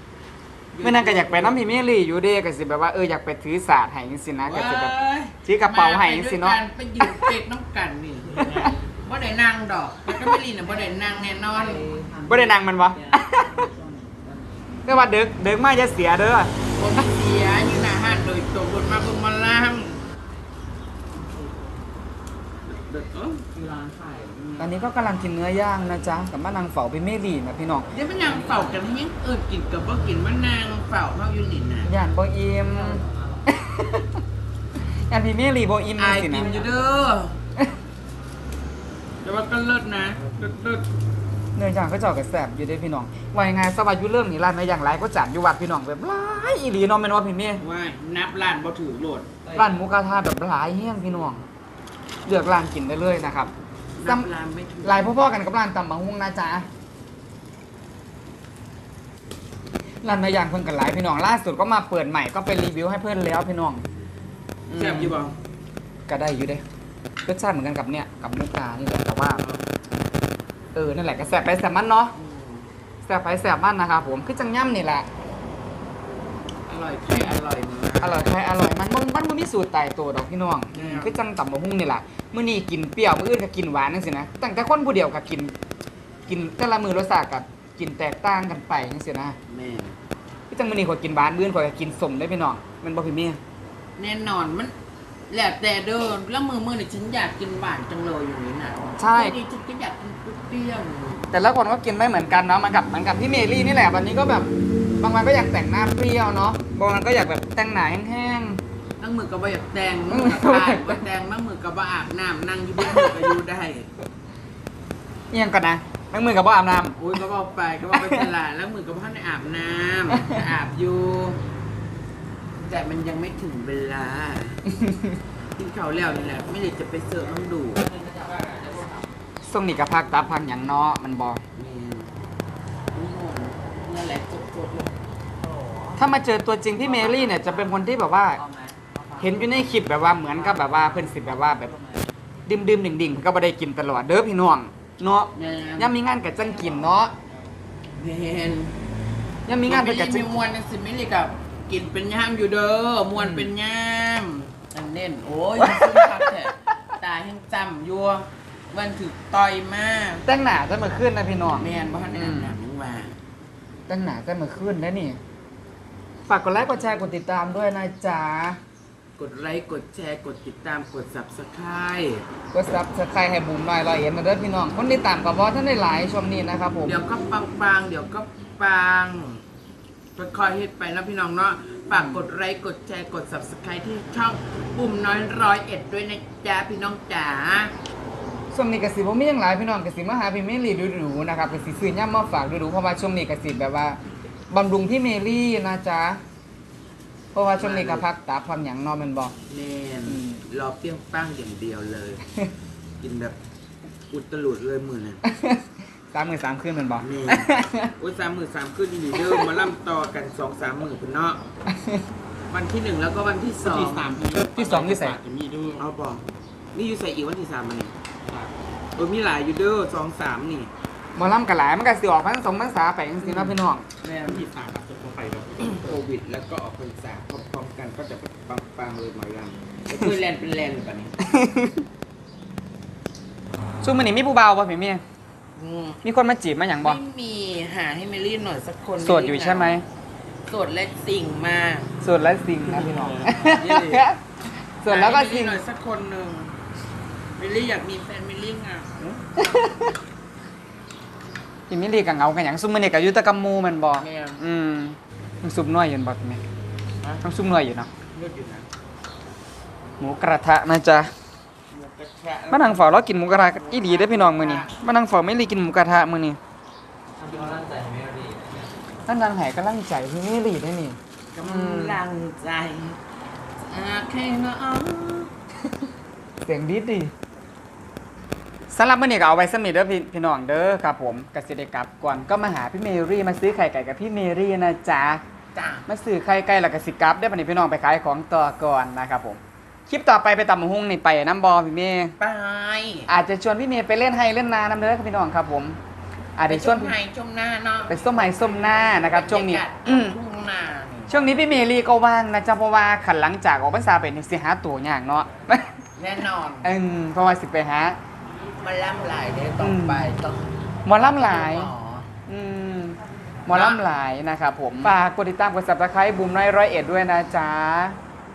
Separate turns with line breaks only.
เมื่อนั้นก็อยากไปน้ำพี่เมลี่อยู่เด้ก็สิแบบว่าเอออยากไปถือศาสตร์ให้จังซี่นะก็สิแบบ
ว้าย
ถือกระเป๋าให้จังซี่เนาะ
มไปด้วยกัไปยืนเป็ดน้ำกันนี่บ่ได้นั่งดอกแล้วก็ไม่รีน่ะบ่ได้นั่งแน่นอน
บ่ได้นั่งมันบ่แต่ว่าเด็กเด็กมาจะเสียเด้อ
คนเสียอยู่หน้าห้านโดยตรงบนมาเบิ่งมาล่ามเด็กเอ้ย
ร้านขาย
ต อนนี้ก็กำลังกินเนื้อย่างนะจ๊ะกับมะนางเฝ้าพี่เมลี่นะพี่น้อง
เดี๋ยวมันนางเฝ้ากันให้ยังเอิ้นกินกับบ่กินมันนางเฝ้าเฮาอยู่นี่น่ะ
ย่านบ่อิ่มย่านพี่เมลี่บ่อิ่ม
อาย
สิ
กิ
นะ
นอยู่เด้อแต่ว่าก็เลิศนะเลิศเลิศ
เนื้อย่างก็เจาะกับแซ่บอยู่เด้พี่น้องว่ายังไงสวัสดิ์อยู่เริ่มนี่ร้านเนื้อย่างหลายก็จัดอยู่วัดพี่น้องแบบหลายอีหลีเนาะแม่นว่าพี่เมย์
ว่ายนับล้านบ่ถือโหลด
ร้านหมูกระทะแบบหลายเฮี้ยงพี่น้องเลือกร้านกินได้เลยนะครับ
นับล้านไม่ถือ
หลายพ่อๆกันกับร้านตำบักหุ่งนะจ๊ะร้านเนื้อย่างเพิ่นกันหลายพี่น้องล่าสุดก็มาเปิดใหม่ก็ไปรีวิวให้เพื่อนแล้วพี่น้องอืม
แซ่บอยู่บ่
ก็ได้อยู่เด้รสชาติเหมือนกันกับเนี่ยกับมุกดานี่แหละแต่ว่า เออนั่นแหละก็แสบไปแสบมันเนาะ แสบไปแสบมันนะครับผมคือจังย่ำนี่แหละ
อ ร่อยแค่อร่อยมา
อร่อยแค่อร่อยมันมันมันบ่มีสูตรตายตัวดอกพี่น้อง
แน่
คือจังต่ำบะฮุ่งนี่แหละมื้อนี้กินเปรี้ยวมื้ออื่นก็กินหวานนั่นสินะตั้งแต่คนผู้เดียวก็กิน กินแต่ละมื้อรสชาติก็กินแตกต่างกันไปนั่นสินะ
แม่
คือจังมื้อนี้ข่อยกินหวานมื้ออื่นข่อยก็กินส้มได้พี่น้องแมันบ่พี่เมีย
แน่นอนมันแล้วแต่เดินแล้วมือมือเนี่ยฉันอยากกินหวานจังเลยอย่างนี้น่ะ
ใช่
ดีฉันก็อยากกินเปรี้ยว
แต่ละคนก็กินไม่เหมือนกันเนาะเหมันกับเหมันกับพี่เมลี่นี่แหละวันนี้ก็แบบ บางวันก็อยากแต่งหน้าเปรี้ยวเนาะบางวันก็อยากแบบแต่งหน้าแห้ง
นั่งมือกับว่าอยากแต่งนั่งมือกับอาบว่าแต่งนั่งมือกับว่าอาบน้ำนั่งอยู่บนมือก็อยู่ได้
ๆเอียงก่อนนะล้างมือกับบ่อาบน้
โอ้ยก็บอกไปก็บอกไปตลาดแล้วมือกับพ่อในอาบน้ำอาบอยู่ แต่มันยังไม่ถึงเวลากินข้าวแล้วนี่แหละไม่ได้จะไปเสิร์ฟน้ำดูดำ
ส่งนี่กับพักตาพักอย่างเนาะมันบอก
นี่นี่แหละจบๆเลย
ถ้ามาเจอตัวจริงพี่เมลี่เนี่ยจะเป็นคนที่แบบว่า เห็นอยู่ในคลิปแบบว่าเหมือนกับแบบว่าเพื่อนสิแบบว่าแบบดื่มดื่มๆดิ่งๆเพิ่นก็บ่ได้กินตลอดเด้อพี่น้องเนาะ
แม่
ย่ามีงานกับจังกินเนาะ
เพน
ย่ามีงานเพิ่นกับจั
มี
ง
มวนนะสิไม่เลยกับกินเป็นย่ามอยู่เด้อมวนเป็นย่ามอันเน่นโอ้ยซึ่งคักแท้ตายังจำอยู่วันถึกต่อยมาก
แต่งหน้าจะมาขึ้นนะพี่น้อง
แมนบ่ทันได้นั่นน่ะมึงว่า
แต่งหน้าจะมาขึ้นนะนี่ฝากกดไลค์กดแชร์กดติดตามด้วยนะจ๊ะ
กดไลค์กดแชร์กดติดตามกด subscribe
กดซับสไครต์ให้บุ๋มหน่อยรอยเอ็นนะเด้อพี่น้อง คนที่ตามกับบอสท่านได้หลายช่วงนี้นะครับผม
เดี๋ยวก็ปังปังๆเดี๋ยวก็ปังค่อยๆเฮ็ดไปนะพี่น้องเนาะฝากกดไลค์กดแชร์กด subscribe ที่ช่องปุ่มน้อยร้อยเอ็ดด้วยนะจ๊ะพี่น้องจ๋า
ช่วงนี้กสิบ่มีหยังหลายพี่น้องกสิมาหาพี่เมลี่ดูๆนะครับกสิซื้อย่ำมาฝากดูๆเพราะว่าช่วงนี้กสิแบบว่า บำรุงพี่เมลี่นะจ๊ะ เพราะว่าช่วงนี้ก็พักตาพักหยังเนอนมันบอก
แน่น
อืม
รอเปรี้ยงป้างอย่างเดียวเลย กินแบบอุดตลุดเลยมือน่ะ
สามมือสามคืนมันบอก
แน่โอ้ยสามหมื่นสามขึ้นดีเดิมมาล่ำต่อกันสองสามหมื่นเป็นเนาะวันที่หนึ่งแล้วก็วันที่สอง
ที่สาม
ที่สองที่ใส่
จะมีด้วย
เอาบอกนี่อยู่ใส่อีกวันที่สามมันนี่โอ้ยมีหลายอยู่เด้อสองสามนี่
หมอลำกะหลายมันก็สิออกพันสองพันสาไปจังซี่เนาะพี่น้อง
แม่
ที่สามอาจจะไปแบบ
โควิด แล้วก็ออกพรรษาพร้อมๆกันก็จะปังๆเลยหมายลำจะคือแลนด์เป็นแลนด์เลยปะนี้
ช่วงมื้อนี้มีผู้บ่าวบ่พี่เมีย
อืม
มีคนมาจีบมาหยังบ่
ไม่มีหาให้เมลี่หน่อยสักคน
โสดอยู่ใช่ไหม
โสดและสิ่งมาก
โสดและสิ่งนะพี่น้อง
เย้
โสดแล้วก็สิ่ง
หาให้เมลี่หน่อยสักคนหนึ่งเมลี่อยากมีแฟนเมลี่เหงา
พี่มิลีกับเหงากันหยังซุมมื้อนี้ก็อยู่แต่กับหมู่แมันบ่
แม่
อืมมันซุปน้อยอยู่บ่พี่แม่ต้องซุปน้อยอยู่เนาะ
เลือดอยู่นะ
หมูกระทะนะจ๊ะ
หมูกระทะ
มานั่งเฝ้ารอกินหมูกระทะอีหลีได้อพี่น้องมื้อนี้มานั่งเฝ้าไม่ลีกินหมูกระทะมื้อนี้
ทำเป็นร้านใจไม่ดี
ท่านนางไหกำลังใจพี่มิลีได้อนี่
กำลังใจจากให้น้อง
เสียงดีดี สำหรับมื้อนี้ก็เอาไว้สมิเด้อพี่พี่น้องเด้อครับผมกสิได้กลับก่อนก็มาหาพี่เมรี่มาซื้อไข่ไก่กับพี่เมรี่นะจ๊ะ
จ้า
มาซื้อไข่ไก่แล้วก็สิกลับได้อบัดนี้พี่น้องไปขายของต่อก่อนนะครับผมคลิปต่อไปไปตำบักหุ่งนี่ไปน้ำบอพี่เมย์
ไป
อาจจะชวนพี่เมย์ไปเล่นไฮเล่นนาน้ำเด้อครับพี่น้องครับผมอาจ
ไป
จะช
ช่
ว
วนงไห้ช่วงหน้าเนาะ
ไปส้มไม้ส้มหน้านะครับช่วงนี้
บรรยากาศ
อืม
ทุ่งนานี่
ช่วงนี้พี่เมลีก็ว่างนะจ๊ะเพราะว่าขันหลังจากออกพรรษาไปนี่สิหาตัวอย่างเนาะ
แน่นอน
เอืมเพราะว่าสิไปหา
มาล่ำลายได้ต่อไปต้อง
หมอล่ำหลาย
หมอ
อืมหมอล่ำหลายนะครับผมฝากกดติดตามกด subscribe บูมน้อยร้อยเอ็ดด้วยนะจ๊ะ